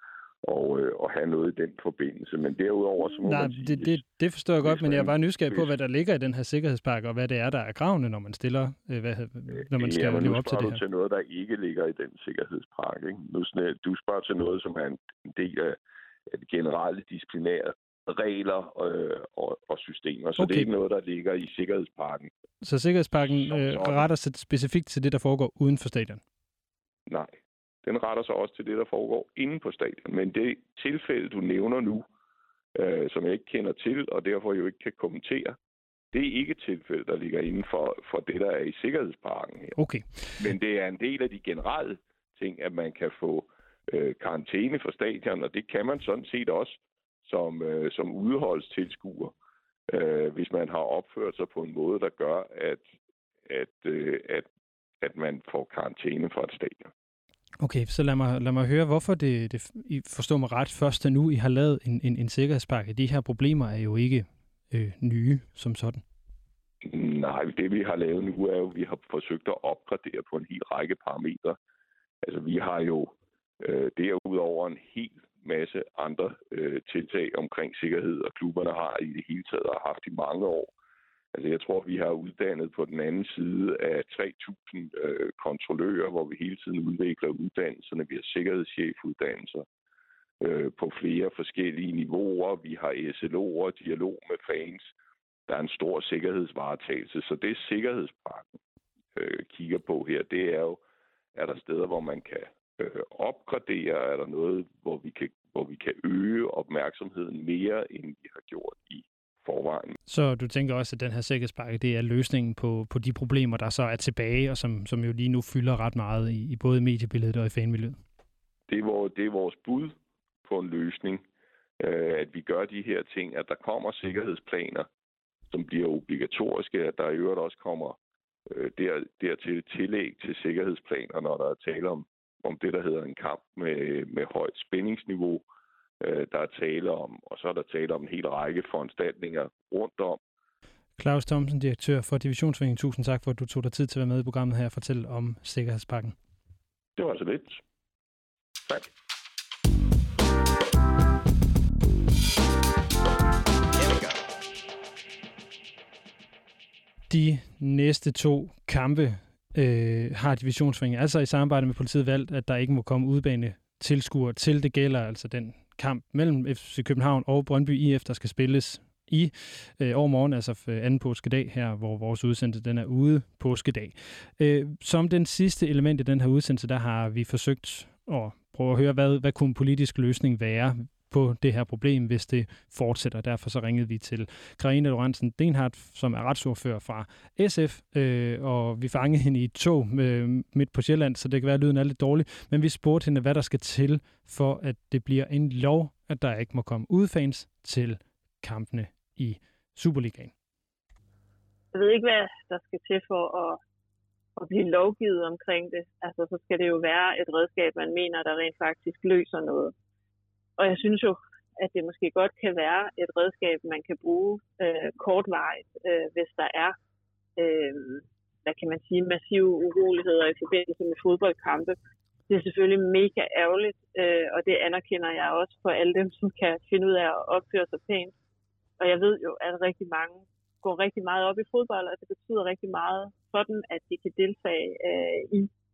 og, øh, og have noget i den forbindelse. Men derudover, så må Nej, man sige... Det, det, det forstår jeg godt, men jeg er bare nysgerrig på, hvad der ligger i den her sikkerhedspakke, og hvad det er, der er kravene, når man stiller, øh, hvad, når man skal ja, leve op til det her. til noget, der ikke ligger i den sikkerhedspakke. Ikke? Nu, du spørger til noget, som er en del af, af de generelle disciplinære regler øh, og, og systemer. Så okay. det er ikke noget, der ligger i sikkerhedspakken. Så sikkerhedspakken øh, retter sig specifikt til det, der foregår uden for stadion? Nej den retter sig også til det, der foregår inde på stadion. Men det tilfælde, du nævner nu, øh, som jeg ikke kender til, og derfor jo ikke kan kommentere, det er ikke et tilfælde, der ligger inden for, for det, der er i sikkerhedsparken her. Okay. Men det er en del af de generelle ting, at man kan få øh, karantæne for stadion, og det kan man sådan set også som, øh, som udholdstilskuer, øh, hvis man har opført sig på en måde, der gør, at, at, øh, at, at man får karantæne fra et stadion. Okay, så lad mig, lad mig høre, hvorfor det, det I forstår mig ret, først nu I har lavet en, en, en sikkerhedspakke. De her problemer er jo ikke øh, nye som sådan. Nej, det vi har lavet nu er jo, at vi har forsøgt at opgradere på en hel række parametre. Altså vi har jo øh, derudover en hel masse andre øh, tiltag omkring sikkerhed, og klubberne har i det hele taget haft i mange år. Altså jeg tror, vi har uddannet på den anden side af 3.000 øh, kontrollører, hvor vi hele tiden udvikler uddannelserne. Vi har sikkerhedschefuddannelser øh, på flere forskellige niveauer. Vi har SLO'er, dialog med fans. Der er en stor sikkerhedsvaretagelse, så det sikkerhedspakken øh, kigger på her, det er jo, er der steder, hvor man kan øh, opgradere, er der noget, hvor vi kan hvor vi kan øge opmærksomheden mere, end vi har gjort i forvejen. Så du tænker også, at den her sikkerhedspakke, det er løsningen på, på de problemer, der så er tilbage, og som, som jo lige nu fylder ret meget i, i både mediebilledet og i fanmiljøet? Det er, vores, det er vores bud på en løsning, øh, at vi gør de her ting, at der kommer sikkerhedsplaner, som bliver obligatoriske, at der i øvrigt også kommer øh, der, dertil tillæg til sikkerhedsplaner, når der er tale om, om det, der hedder en kamp med, med højt spændingsniveau, øh, der er tale om, og så er der tale om en hel række foranstaltninger rundt om. Claus Thomsen, direktør for Divisionsforeningen. Tusind tak for, at du tog dig tid til at være med i programmet her og fortælle om sikkerhedspakken. Det var altså lidt. Tak. De næste to kampe øh, har divisionsforeningen altså i samarbejde med politiet valgt, at der ikke må komme udbane tilskuere til. Det gælder altså den kamp mellem FC København og Brøndby IF, der skal spilles i øh, overmorgen, altså øh, anden påskedag her, hvor vores udsendelse den er ude påskedag. Øh, som den sidste element i den her udsendelse, der har vi forsøgt at prøve at høre, hvad, hvad kunne en politisk løsning være på det her problem, hvis det fortsætter. Derfor så ringede vi til Karina Lorentzen Denhardt, som er retsordfører fra SF, øh, og vi fangede hende i et tog øh, midt på Sjælland, så det kan være, at lyden er lidt dårlig, men vi spurgte hende, hvad der skal til, for at det bliver en lov, at der ikke må komme udfans til kampene i Superligaen. Jeg ved ikke, hvad der skal til for at, at blive lovgivet omkring det. Altså, så skal det jo være et redskab, man mener, der rent faktisk løser noget. Og jeg synes jo, at det måske godt kan være et redskab, man kan bruge øh, kortvarigt, øh, hvis der er, øh, hvad kan man sige, massive uroligheder i forbindelse med fodboldkampe. Det er selvfølgelig mega ærgerligt, øh, og det anerkender jeg også for alle dem, som kan finde ud af at opføre sig pænt. Og jeg ved jo, at rigtig mange går rigtig meget op i fodbold, og det betyder rigtig meget for dem, at de kan deltage øh, i